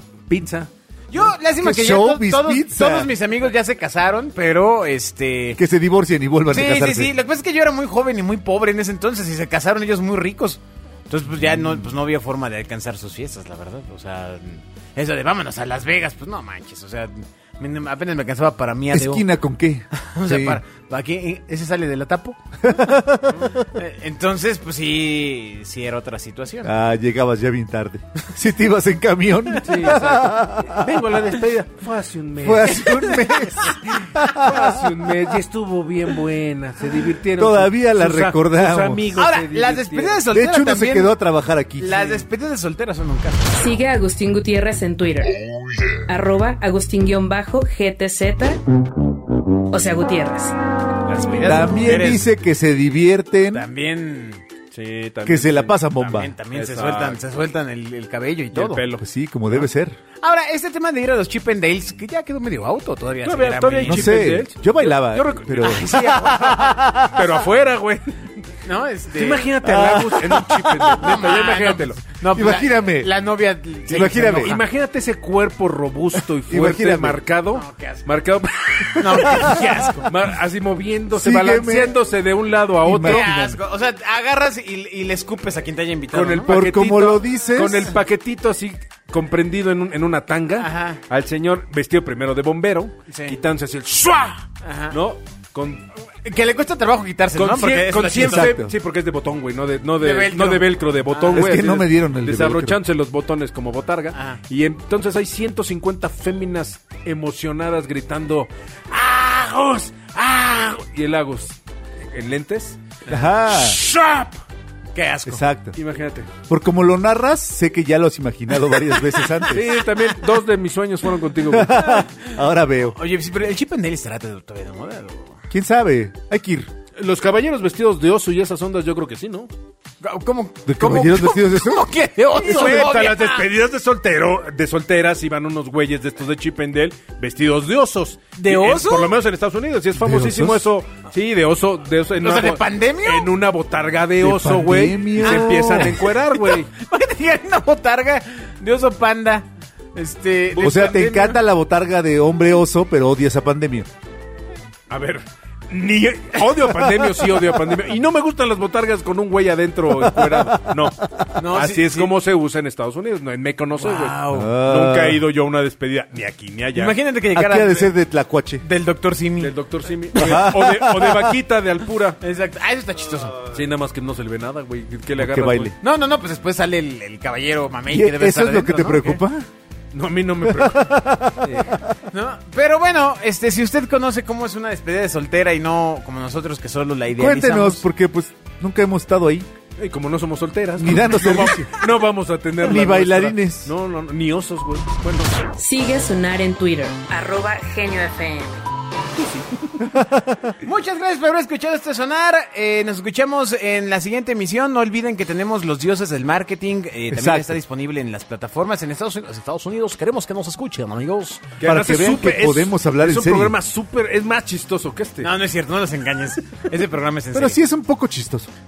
Pizza. Yo, lástima Qué que ya to- showbiz todos, pizza. todos mis amigos ya se casaron, pero este. Que se divorcien y vuelvan Sí, a sí, casarse. sí. Lo que pasa es que yo era muy joven y muy pobre en ese entonces y se casaron ellos muy ricos. Entonces, pues ya no, pues, no había forma de alcanzar sus fiestas, la verdad. O sea, eso de vámonos a Las Vegas, pues no manches. O sea, me- apenas me alcanzaba para mí a de- ¿Esquina con qué? O sea, Sí. para, para aquí, ese sale de la tapo. Eh, Entonces, pues sí, sí era otra situación. Ah, llegabas ya bien tarde. Si te ibas en camión. Vengo a la despedida. Fue hace un mes. Fue hace un mes. Fue hace un mes y estuvo bien buena. Se divirtieron. Todavía la a- recordamos. amigos Ahora, se las divirtieron. despedidas de De soltera hecho, uno se también- quedó a trabajar aquí. Las despedidas de solteras son un caso. Sigue a Agustín Gutiérrez en Twitter. Arroba Agustín-GTZ. O sea, Gutiérrez. Las despedidas de También mujeres dice que se divierten. También, Sí, también. Que se la sí. pasan bomba. también, también se Exacto. sueltan, se sueltan el, el cabello y Y el todo. pelo. Pues sí, como debe ser. Ahora, este tema de ir a los Chip and Dales, que ya quedó medio auto todavía. Todavía- se era todavía muy- No Chip sé, and Dale. yo bailaba, Yo recu- pero Ay, sí, a- Pero afuera, güey. ¿no? Este... Sí, Imagínate a Lagus en un chip. en el- No, neta, ya ma, imagínatelo. no, pues, Imagíname. La, la novia. se- Imagíname. se enoja. Imagínate ese cuerpo robusto y fuerte, Imagínate. marcado. No, qué asco. marcado. No, qué asco. mar- así moviéndose, Sígueme. balanceándose de un lado a otro. Qué Imagínate. asco. O sea, agarras y, y le escupes a quien te haya invitado. Con el ¿no? Por paquetito- como lo dices. Con el paquetito así comprendido en, un- en una tanga. Ajá. Al señor vestido primero de bombero. Sí. Quitándose así el ¡shua! Ajá. ¿No? Con, Que le cuesta trabajo quitarse, con ¿no? cien- Porque es con la cien chistosa. Exacto. fe- Sí, porque es de botón, güey. No de, no De de, velcro. no de velcro, de botón, Ah. güey. Es que así no de- me dieron el de Desabrochándose los botones como botarga. Ah. Y entonces hay 150 féminas emocionadas gritando: ¡Agus! ¡Agus! Y el Agus en lentes. Ajá. ¡Shop! Qué asco. Exacto. Imagínate. Por como lo narras, sé que ya lo has imaginado varias veces Sí, antes. también dos de mis sueños fueron contigo. güey. Ahora veo. Oye, sí, pero el chip en él estará todavía de moda. ¿o? ¿Quién sabe? Hay que ir. Los caballeros vestidos de oso y esas ondas, yo creo que sí, ¿no? ¿Cómo? ¿De cómo- caballeros cómo- vestidos de eso? ¿Cómo que de oso? Güey, hasta novia? las despedidas de soltero, de solteras iban unos güeyes de estos de Chippendale vestidos de osos. ¿De Y en- oso? por lo menos en Estados Unidos, y es famosísimo eso. osos? Sí, de oso, de oso en ¿O sea, de bo- pandemia? En una botarga de, De oso, güey. Y pandemia. se empiezan a encuerar, güey. ¿Por qué te llegan una botarga de oso panda? Este, de O sea, te pandemia. encanta la botarga de hombre oso, pero odias a pandemia. A ver. Ni odio a pandemia, sí odio a pandemia. Y no me gustan las botargas con un güey adentro encuerado. No. No, Así sí, es sí. como se usa en Estados Unidos. No, en me conoces, güey. Wow. Nunca he ido yo a una despedida, ni aquí ni allá. Imagínate que Aquí llegara ha de ser de Tlacuache. del doctor Simi. Del doctor Simi. O de, o de- o de vaquita de Alpura. Exacto. Ah, eso está chistoso. Sí, nada más que no se le ve nada, güey. ¿Qué le agarra? Que baile. No, no, no, pues después sale el, el caballero mamey ¿Y que debe ¿Eso estar es lo que te adentro, ¿no? preocupa? No, a mí no me preocupa. ¿No? Pero bueno, este, si usted conoce cómo es una despedida de soltera y no como nosotros que solo la idealizamos. Cuéntenos, porque pues nunca hemos estado ahí. Y como no somos solteras. Ni no- dando no, va- servicio. no vamos a tener Ni la bailarines. nuestra. No, no, no, ni osos, güey. Bueno, Sigue a Sonar en Twitter, arroba Genio FM. Muchas gracias por haber escuchado este sonar. Eh, nos escuchamos en la siguiente emisión. No olviden que tenemos los dioses del marketing. eh, también Exacto. está disponible en las plataformas en Estados Unidos. Estados Unidos queremos que nos escuchen, amigos. Para además que es vean súper- que podemos hablar es en un serio. programa súper. Es más chistoso que este. No, no es cierto, no los engañes. Ese programa es en Pero sí serio. es un poco chistoso.